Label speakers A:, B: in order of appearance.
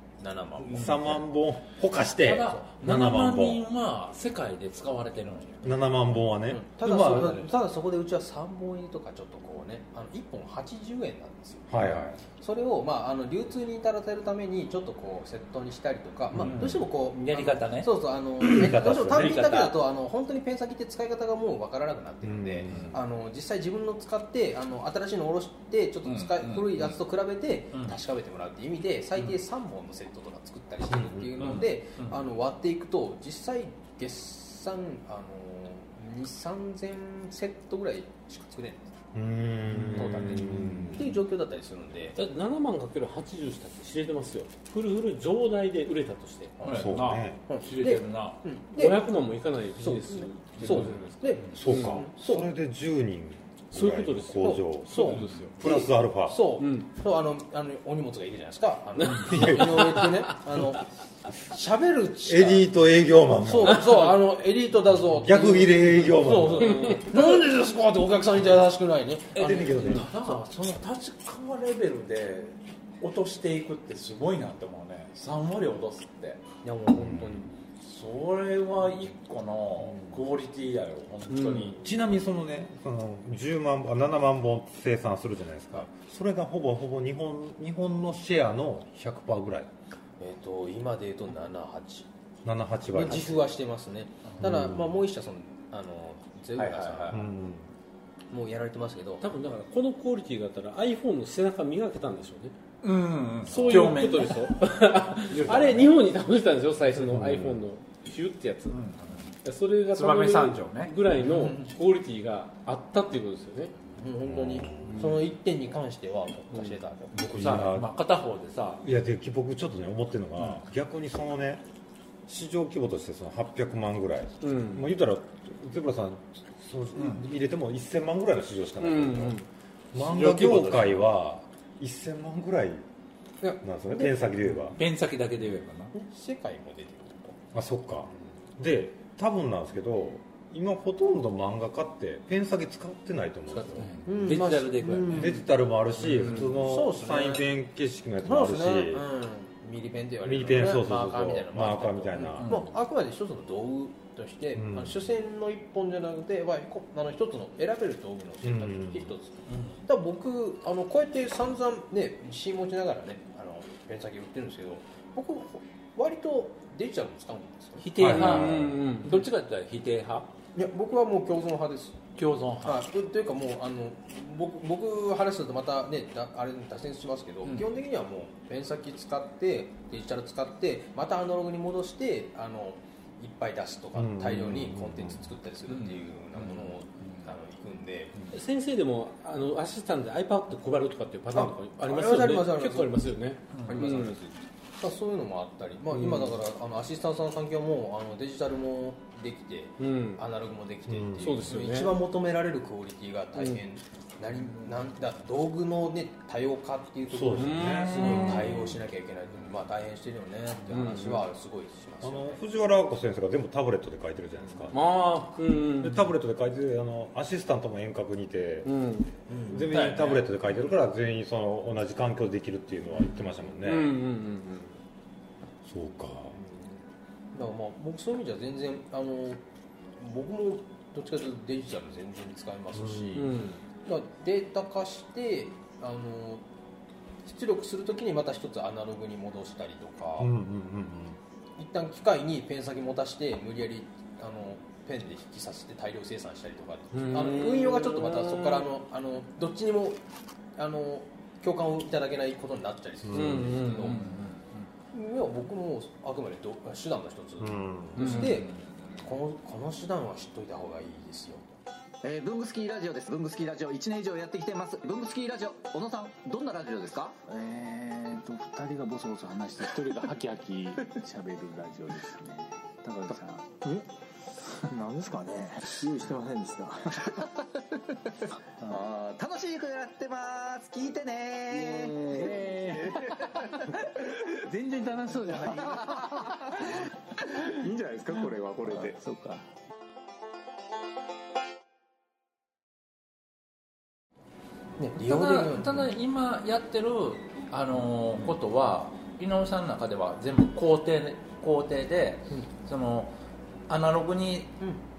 A: 7万本
B: 3万本ほかしたて
C: だ
B: 7
C: 7
B: 万
C: 万
B: 本
C: 人は世界で使われてるんや
B: 7万本はね、
A: ただ
B: まあ
A: そこただそこでうちは3本入りとかちょっとこうねあの1本80円なんですよ
B: はいはい
A: それを、まあ、あの流通に至らせるためにちょっとこうセットにしたりとか、まあ
C: うん、
A: どうしてもこう
C: やり方ね
A: そうそうあの
B: り方
A: どうしても単
B: やり
A: 品
C: 方
A: だけだとあの本当にペン先って使い方がもう分からなくなってるんで、
B: う
A: あの実際自分の使ってあの新しいのを下ろしてちょっと使い、
C: うん
A: 古いやつと比べて
C: うん
A: 確かめてもらうっていう意味で最低3本のセットとか作ったりしてるっていうので、
C: うんうん
A: あの割っていくと実際月産あの2 3 0 0 0セットぐらいしか作れない
B: ーん
A: トータルでっていう状況だったりするんで。
D: 7万かける80したって知れてますよフルフル上代で売れたとして
B: そうね
C: 知れてるな
A: うんで
D: 500万もいかないビジネス
A: そうで
B: そうか、
D: うん
B: それで10人
D: そういうことです
B: 工場
A: そう
D: すよ
B: プラスアルファ
A: そう,、
D: うん
A: そうあのあのお荷物がいるじゃないですかあの井上ってねあの喋る
B: エ
A: ー
B: リート営業マン
A: そ
B: も
A: うそうあのエリートだぞっていう
B: 逆切れ営業マン
A: そ
B: も
A: うそうなんでですかってお客さんに優しくないねあ
C: え
A: の
B: 出てけどね
C: ただその立川レベルで落としていくってすごいなって思うね3割落とすって
A: いやもう本当に
C: それは一個のクオリティやよ本当に、
B: ちなみにそのねその10万本あ7万本生産するじゃないですかそれがほぼほぼ日本日本のシェアの100%ぐらい
A: えっ、と今で言うと78
B: 78
A: まあ
B: 倍
A: 自負はしてますねただ、まあ、もう一社そのあのゼウガさん、
C: はいはいは
B: うん
A: もうやられてますけど
D: 多分だからこのクオリティがあったら iPhone の背中磨けたんでしょうね
C: うん、
D: そういうことでしょあれ日本に倒したんでしょ最初の iPhone のヒュッってやつ、それが
C: 燕三条ね
D: ぐらいのクオリティがあったっていうことですよね
A: もう本当にその一点に関しては特化してた、
B: 僕
C: さ
B: さ
C: まあ、片方でさ
B: いやで僕ちょっとね思ってるのが、逆にそのね市場規模としてその800万ぐらい、
D: うん
B: もう言うたら池村さんそう、入れても1000万ぐらいの市場しかない、漫画業界は1000万ぐらいなんですよねペン先で言えば
C: ペン先だけで言えばな
A: 世界も出てくると
B: あそっかで多分なんですけど今ほとんど漫画家ってペン先使ってないと思うんですよ
A: うん
C: デジタルでいくやんね、
B: デジタルもあるし、普通
A: そう
B: の
A: っすね
B: サインペン形式のやつも
A: そ
B: あ
A: う
B: る
A: で
B: し、
A: すね、うん、ミリペンって言われる
B: ミリペンそうそうそう
A: マーカーみたいな
B: マーカーみたいな
A: うんもうあくまで一つの道具として、
B: うん
A: あの主戦の一本じゃなくて、まあ、こあの一つの選べる道具の選択肢の一つ、だから僕あのこうやって散々ね自信持ちながらねあのペン先売ってるんですけど僕割とデジタルも使うんですよ
C: 否定派、
B: はいはいはい
C: どっちかって言ったら否定派
A: いや僕はもう共存派です
C: 共存派
A: はい、とというかもうあの僕僕話するとまたねだあれ脱線しますけど、
C: うん
A: 基本的にはもうペン先使ってデジタル使ってまたアナログに戻してあのいっぱい出すとか
B: うん
A: 大量にコンテンツ作ったりするっていうようなものを、あの行くんで、
D: 先生でもあのアシスタントで iPad 配るとかっていうパターンとかあります
A: ああり
D: よ
A: ますあります
D: ね結構ありますよね
A: あります
D: うん
A: ありますまあ、そういうのもあったり、まあ、今だからあのアシスタントの環境もあのデジタルもできて
D: うん
A: アナログもできてっていう,、
B: うん
D: そうですよね
A: 一番求められるクオリティが大変、なりなんだ道具の、ね、多様化っていうところに
B: そうです
D: ね
A: すごい対応しなきゃいけないのに、まあ、大変してるよねって話はすごいします
B: あ
A: よね
B: の藤原亜子先生が全部タブレットで書いてるじゃないですか、
D: ああうんう
B: で
D: ん
B: タブレットで書いててあのアシスタントも遠隔にいて、
D: うん
B: 全員タブレットで書いてるから全員その同じ環境でできるっていうのは言ってましたもんね、
D: うんうんうん
B: そうか
A: だからまあ僕そういう意味じゃ全然あの僕もどっちかというとデジタル全然使いますし、
D: うんうん
A: だからデータ化してあの出力するときにまた一つアナログに戻したりとか、
B: うんうん
A: 一旦機械にペン先持たして無理やりあのペンで引きさせて大量生産したりとかあ
D: うん
A: の運用がちょっとまたそこからあのあのどっちにもあの共感をいただけないことになったりするん
D: うんうん
A: ですけ
D: うん
A: ど、いや僕もあくまでど手段の一つ
B: うんうんうん
A: として、このこの手段は知っといた方がいいですよ
E: えー、文具スキーラジオです文具スキーラジオ1年以上やってきてます文具スキーラジオ小野さんどんなラジオですか
F: えーと2人がボソボソ話して1人がハキハキ喋るラジオですね高橋さんえなんですかね用意してませんで した
E: あー楽しくやってます聞いてね
F: 全然楽しそうじゃ ないいいんじゃないですかこれはこれでそうか
A: ね利
C: た
A: 用でき
C: だ
A: るように
C: ただ今やってる、あのーことは井上さんの中では全部工程で工程で、そのアナログに